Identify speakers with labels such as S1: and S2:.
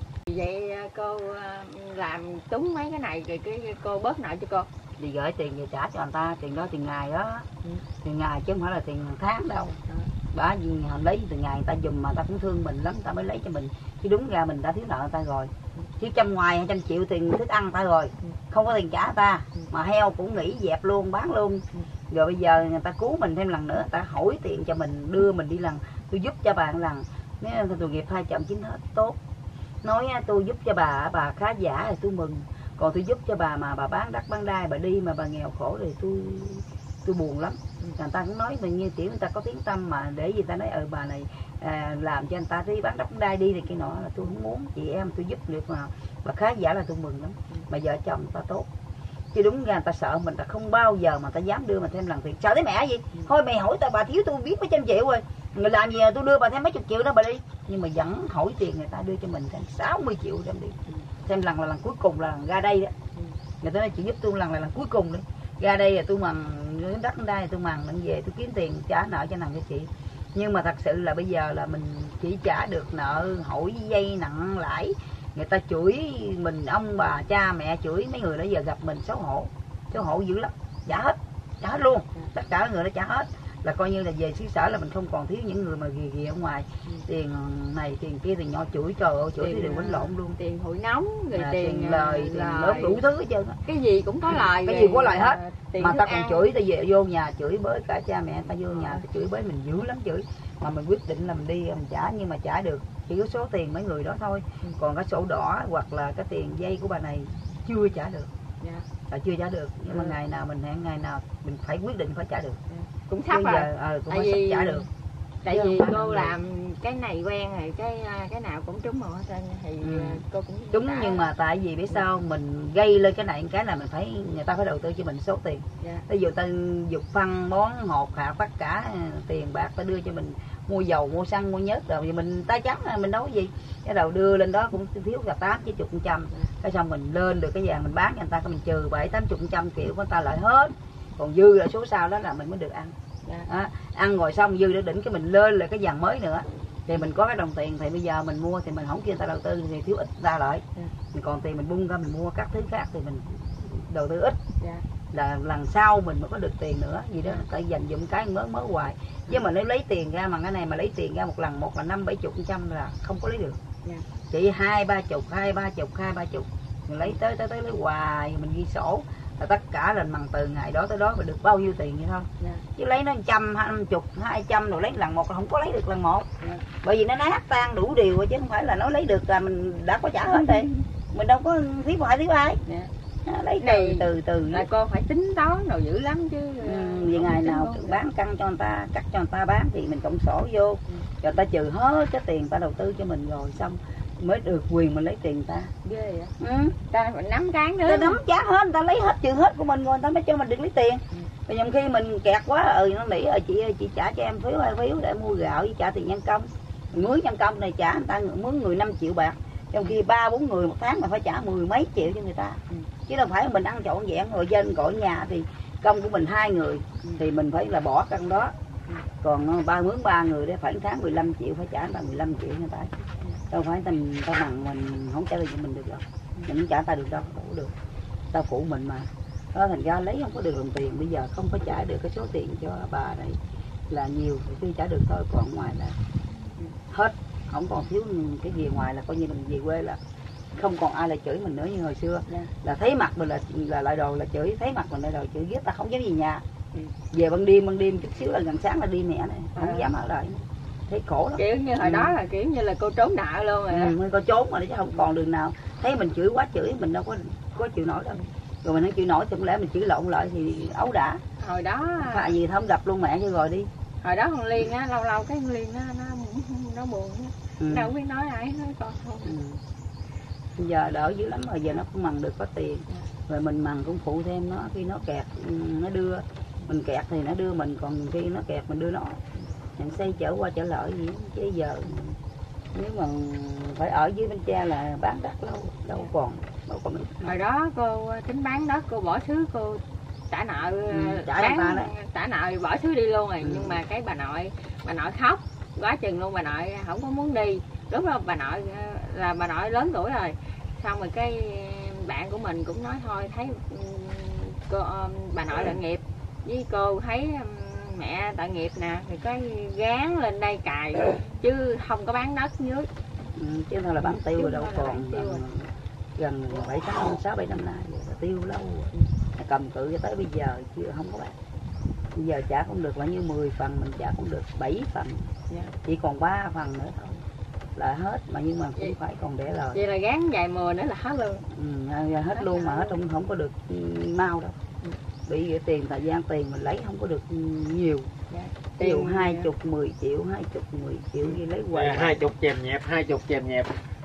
S1: vậy à, cô à, làm túng mấy cái này rồi cái cô bớt nợ cho cô
S2: thì gửi tiền về trả cho người ta tiền đó tiền ngày đó
S1: Ừ.
S2: tiền ngày chứ không phải là tiền tháng đâu
S1: Ừ.
S2: bà vì họ lấy từ ngày người ta dùng mà người ta cũng thương mình lắm người ta mới lấy cho mình chứ đúng ra mình đã thiếu nợ người ta rồi chứ trăm ngoài hai trăm triệu tiền thức ăn ta rồi
S1: Ừ.
S2: không có tiền trả ta
S1: Ừ.
S2: mà heo cũng nghỉ dẹp luôn bán luôn
S1: Ừ.
S2: rồi bây giờ người ta cứu mình thêm lần nữa người ta hỏi tiền cho mình đưa mình đi lần tôi giúp cho bạn lần nếu tôi nghiệp hai chồng chính hết tốt. Nói á, tôi giúp cho bà bà khá giả thì tôi mừng. Còn tôi giúp cho bà mà bà bán đất bán đai bà đi mà bà nghèo khổ thì tôi tôi buồn lắm. Người ta cũng nói mình như tiểu người ta có tiếng tâm mà để gì ta nói ừ bà này à, làm cho người ta đi bán đất bán đai đi thì cái nọ. Là tôi không muốn chị em tôi giúp được mà bà khá giả là tôi mừng lắm. Mà vợ chồng ta tốt. Chứ đúng ra người ta sợ mình ta không bao giờ mà ta dám đưa mà thêm lần tiền sợ tới mẹ gì thôi mày hỏi tao bà thiếu tôi biết mấy trăm triệu rồi người làm gì à? tôi đưa bà thêm mấy chục triệu đó bà đi. Nhưng mà vẫn hỏi tiền người ta, đưa cho mình thêm 60 triệu đem đi. Thêm lần là lần cuối cùng là lần ra đây đó. Người ta nói chị giúp tôi lần là lần cuối cùng đi. Ra đây là tôi mần đất đây tôi mần mình về tôi kiếm tiền, trả nợ cho nàng cho chị. Nhưng mà thật sự là bây giờ là mình chỉ trả được nợ, hỏi dây nặng lãi. Người ta chửi mình, ông bà, cha, mẹ chửi, mấy người đó giờ gặp mình xấu hổ. Xấu hổ dữ lắm. Trả hết trả hết luôn. Tất cả người đó trả hết là coi như là về xứ sở là mình không còn thiếu những người mà ghì ghì ở ngoài tiền này tiền kia tiền nhỏ chửi trời ơi chửi thì đều quánh lộn luôn
S1: tiền hụi nóng rồi
S2: à,
S1: tiền,
S2: tiền
S1: à,
S2: lời tiền lớn đủ thứ hết trơn
S1: cái gì cũng có lời
S2: Cái gì có lời hết.
S1: à, tiền
S2: mà ta còn
S1: ăn.
S2: chửi ta về vô nhà chửi bới cả cha mẹ ta vô nhà ta chửi bới mình dữ lắm chửi mà mình quyết định là mình đi mình trả nhưng mà trả được chỉ có số tiền mấy người đó thôi
S1: Ừ.
S2: còn cái sổ đỏ hoặc là cái tiền dây của bà này chưa trả được
S1: Dạ.
S2: là chưa trả được nhưng mà
S1: Ừ.
S2: ngày nào mình hẹn ngày nào mình phải quyết định phải trả được
S1: cũng sắp rồi
S2: giờ ờ, cũng
S1: Tại vì-
S2: trả được.
S1: tại
S2: Chứ
S1: vì cô
S2: là-
S1: làm cái này quen rồi cái à, cái nào cũng trúng rồi hết trơn thì
S2: Ừ.
S1: à, cô cũng
S2: đúng
S1: trả.
S2: nhưng mà tại vì biết sao mình gây lên cái này cái là mình phải người ta phải đầu tư cho mình số tiền.
S1: Dạ.
S2: ví dụ ta dục phân món hột hạ tất cả ờ, tiền bạc ta đưa cho mình mua dầu mua xăng mua nhớt rồi thì mình tay trắng mình có gì. Cái đầu đưa lên đó cũng thiếu cả tám chín chục trăm. Cái xong mình lên được cái vàng mình bán cho người ta cái mình trừ bảy tám chục trăm kiểu của người ta lại hết. Còn dư là số sau đó là mình mới được ăn
S1: Dạ.
S2: đó. ăn rồi xong dư để đỉnh cái mình lên lại cái vàng mới nữa thì mình có cái đồng tiền thì bây giờ mình mua thì mình không người ta đầu tư thì thiếu ít ra lại
S1: Ừ.
S2: mình còn tiền mình bung ra mình mua các thứ khác thì mình đầu tư ít
S1: Dạ.
S2: là lần sau mình mới có được tiền nữa gì đó phải dành dụng cái mới mới hoài chứ mà nếu lấy tiền ra mà cái này mà lấy tiền ra một lần một là năm bảy chục trăm là không có lấy được
S1: Dạ.
S2: chỉ hai ba chục hai ba chục hai ba chục mình lấy tới tới tới lấy hoài mình ghi sổ là tất cả là bằng từ ngày đó tới đó mình được bao nhiêu tiền vậy thôi
S1: Dạ.
S2: chứ lấy nó trăm hai chục hai trăm rồi lấy lần một là không có lấy được lần một
S1: Dạ.
S2: bởi vì nó nát tan đủ điều rồi chứ không phải là nó lấy được là mình đã có trả hết rồi mình đâu có thiếu ai thiếu ai
S1: Dạ.
S2: Nó lấy từ
S1: Này
S2: từ từ
S1: là cô phải tính toán đồ dữ lắm chứ
S2: Ừ,
S1: à,
S2: vì ngày nào bán căn cho người ta cắt cho người ta bán thì mình cộng sổ vô
S1: Ừ.
S2: rồi ta trừ hết cái tiền ta đầu tư cho mình rồi xong mới được quyền mình lấy tiền ta
S1: ghê vậy
S2: ừ.
S1: ta phải nắm cán nữa
S2: ta nắm trả hết người ta lấy hết trừ hết của mình rồi người ta mới cho mình được lấy tiền
S1: Ừ.
S2: rồi nhiều khi mình kẹt quá ừ nó nghĩ chị ơi, chị trả cho em phiếu hai phiếu để mua gạo với trả tiền nhân công mướn nhân công này trả người ta mướn người 5 triệu bạc trong khi ba bốn người một tháng mà phải trả mười mấy triệu cho người ta
S1: Ừ.
S2: chứ đâu phải mình ăn trọn vẹn rồi dân gọi nhà thì công của mình hai người
S1: Ừ.
S2: thì mình phải là bỏ căn đó
S1: Ừ.
S2: còn ờ, ba mướn ba người để phải tháng 15 triệu phải trả người ta 15 triệu người ta đâu phải ta ta bằng mình không trả được cho mình được đâu. Mình không trả ta được đâu đâu được. Ta phụ mình mà. Đó thành ra lấy không có được đồng tiền bây giờ không có trả được cái số tiền cho bà này là nhiều thì khi trả được thôi. Còn ngoài là hết không còn thiếu cái gì ngoài là coi như mình về quê là không còn ai là chửi mình nữa như hồi xưa.
S1: Dạ.
S2: là thấy mặt mình là là lại đồ là chửi thấy mặt mình lại đồ chửi ghét ta không dám gì nhà.
S1: Ừ.
S2: về ban đêm ban đêm chút xíu là gần sáng là đi mẹ này không
S1: À.
S2: dám ở lại thấy khổ lắm.
S1: Kiểu như hồi
S2: Ừ.
S1: đó là kiểu như là cô trốn nợ luôn rồi
S2: ừ, có trốn mà chứ không còn đường nào. Thấy mình chửi quá chửi mình đâu có có chịu nổi đâu. Rồi mình không chịu nổi thì không lẽ mình chửi lộn lại thì ấu đã
S1: hồi đó
S2: phải gì không đập luôn mẹ cho rồi đi.
S1: Hồi đó con liên á lâu lâu cái con liên nó nó nó buồn á.
S2: ừ.
S1: đâu biết nói ai nói con không.
S2: Ừ. Bây giờ đỡ dữ lắm rồi giờ nó cũng mần được có tiền. Rồi mình mần cũng phụ thêm nó khi nó kẹt ừ, nó đưa. Mình kẹt thì nó đưa mình còn khi nó kẹt mình đưa nó nhận xây chở qua chở lại gì chứ giờ nếu mà phải ở dưới bên cha là bán đất lâu đâu còn đâu còn được.
S1: hồi đó cô tính bán đất cô bỏ xứ cô trả nợ
S2: Ừ, trả đấy.
S1: trả nợ bỏ xứ đi luôn rồi
S2: Ừ.
S1: nhưng mà cái bà nội bà nội khóc quá chừng luôn bà nội không có muốn đi lúc đó bà nội là bà nội lớn tuổi rồi xong rồi cái bạn của mình cũng nói thôi thấy ừ, cô ờ, bà nội tội nghiệp với cô thấy ừ, mẹ tội nghiệp nè thì có gán lên đây cài chứ không có bán đất dưới.
S2: Ừ, chứ thôi là bán tiêu rồi đâu còn
S1: bán tiêu rồi.
S2: gần bảy tám sáu bảy năm nay là tiêu lâu rồi. Cầm cự cho tới bây giờ chưa không có bán. Bây giờ trả cũng được bao nhiêu 10 phần mình trả cũng được 7 phần.
S1: Dạ.
S2: chỉ còn 3 phần nữa thôi là hết. Mà nhưng mà cũng
S1: Vậy-
S2: phải còn để lời.
S1: vậy là gán vài mùa nữa là hết luôn.
S2: Ừ, hết luôn mà hết không không có được ừ, mau đâu. Bị cái tiền thời gian tiền mình lấy không có được nhiều.
S1: Dạ.
S2: ví dụ
S1: Tiền-
S2: hai chục mười triệu hai chục mười triệu gì lấy quầy
S3: Nè, hai chục chèm nhẹp hai chục chèm nhẹp.